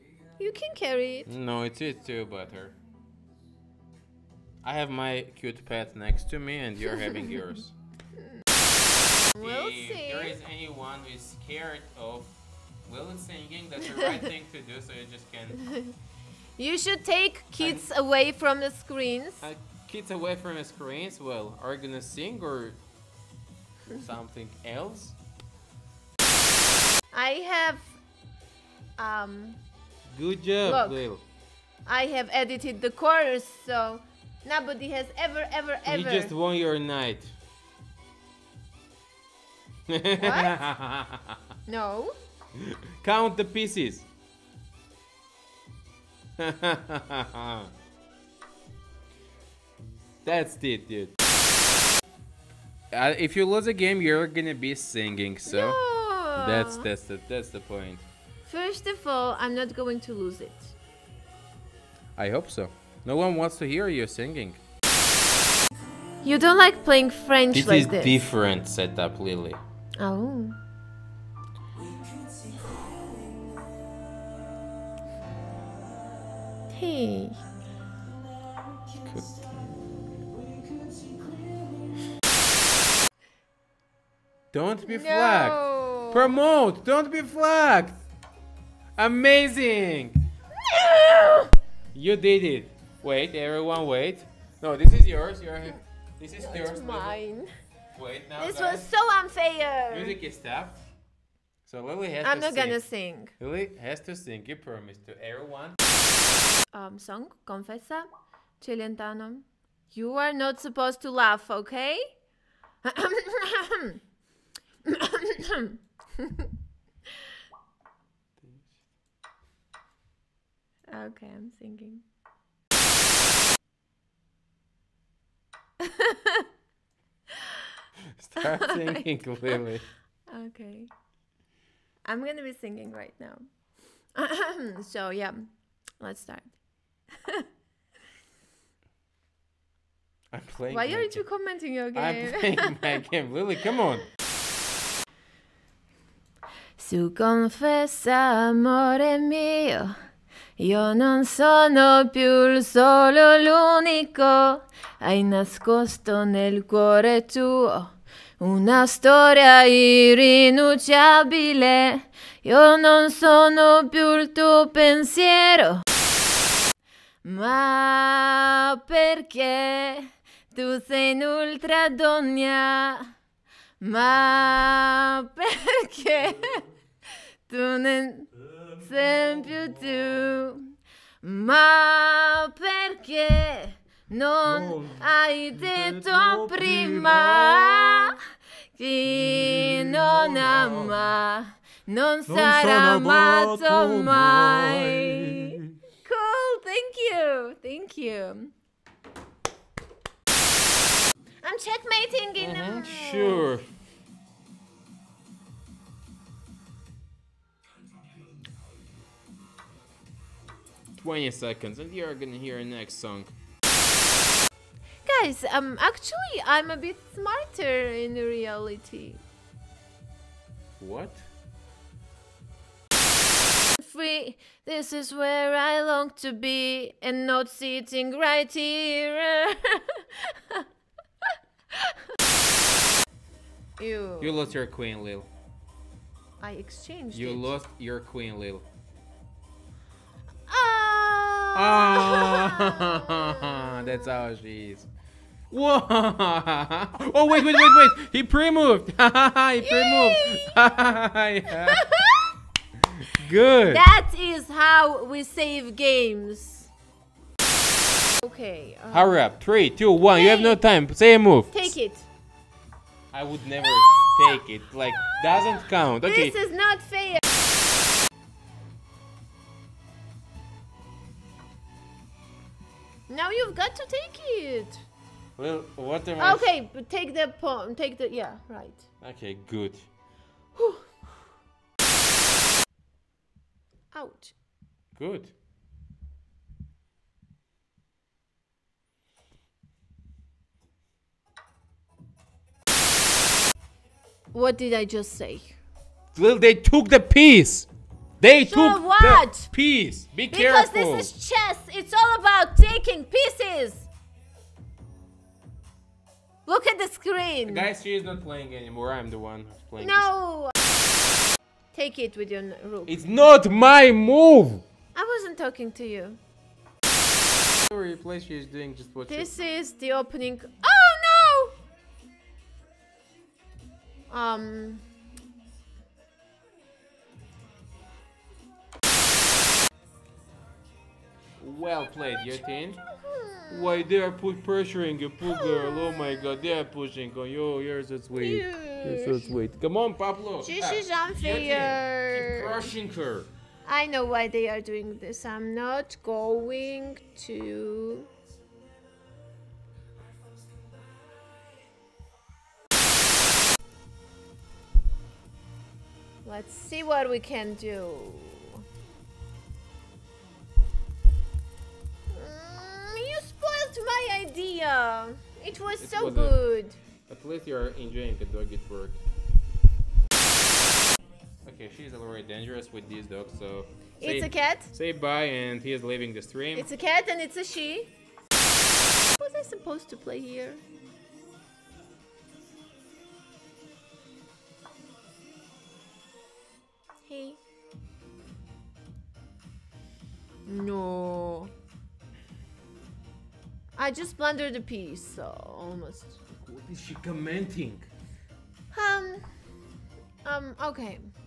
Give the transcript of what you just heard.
You can carry it. No, it's it too, Butter. I have my cute pet next to me, and you're having yours. We'll if see. there is anyone who is scared of Lily singing, that's the right thing to do. So you just can You should take kids away from the screens. uh, kids away from the screens. Well, are you gonna sing or something else? I have um Good job, Look. Lil. I have edited the chorus so nobody has ever ever ever You just won your night. What? No. Count the pieces. That's it, dude. Uh, if you lose a game, you're gonna be singing. So No. that's that's the that's the point. First of all, I'm not going to lose it. I hope so. No one wants to hear you singing. You don't like playing French This like is this. different setup, Lily. Oh. Hey. Don't be flagged. Promote. Don't be flagged. Amazing. You did it. Wait, everyone, wait. No, this is yours. Your, this is yours. It's mine. Wait, now This guys. was so unfair. Music is stopped. So Lily has I'm to sing. I'm not gonna sing. Lily has to sing. You promise to everyone. Um, song, confessa, Celentano. You are not supposed to laugh, okay? okay, I'm singing. Start singing, Lily. Okay. I'm gonna be singing right now. so yeah, let's start. I'm playing. Why aren't you commenting your game? I'm playing my game. Lily, come on. Su confessa, amore mio, io non sono più il solo l'unico, hai nascosto nel cuore tuo una storia irrinunciabile, io non sono più il tuo pensiero. Ma perché tu sei un'ultra donna? Ma perché tu ne sei più tu? Ma perché non hai detto prima chi non ama non sarà amato mai? Cool, thank you, thank you. I'm checkmating in Mhm, a Sure. Twenty seconds, and you're gonna hear the next song. Guys, um, actually, I'm a bit smarter in reality. What? Free, this is where I long to be, and not sitting right here. Ew. You lost your queen, Lil. I exchanged You it. lost your queen, Lil. Ah! That's how she is. Whoa! Oh wait, wait, wait, wait! He pre-moved. he pre-moved. Good. That is how we save games. Okay. uh, Hurry up! Three, two, one. You have no time. Say a move. take it. I would never take it. Like doesn't count. Okay. This is not fair. Now you've got to take it. Well, what am I? Okay, but take the pawn. Take the yeah, right. Okay, good. Ouch. Good. What did I just say? Well, they took the piece. They So took what? the piece. Be Because careful. this is chess. It's all about taking pieces. Look at the screen. Guys, she is not playing anymore. I'm the one who's playing. this. No. Take it with your n- rook. It's not my move. I wasn't talking to you. Whatever play she is doing, just watch This is the opening. Oh no! Um. Well played, Yatin. Why they are put pressuring you, poor girl? Oh my God, they are pushing on you. You're so sweet. You're so sweet. Come on, Pablo. Ah, is unfair. Keep crushing her. I know why they are doing this. I'm not going to. Let's see what we can do. It was It so wasn't. good. At least you're enjoying the dog at work. Okay, she's already dangerous with these dogs, so. It's a cat. Say bye, and he is leaving the stream. It's a cat and it's a she. What Was I supposed to play here? Hey. No. I just blundered a piece, so almost. What is she commenting? Um. Um. Okay.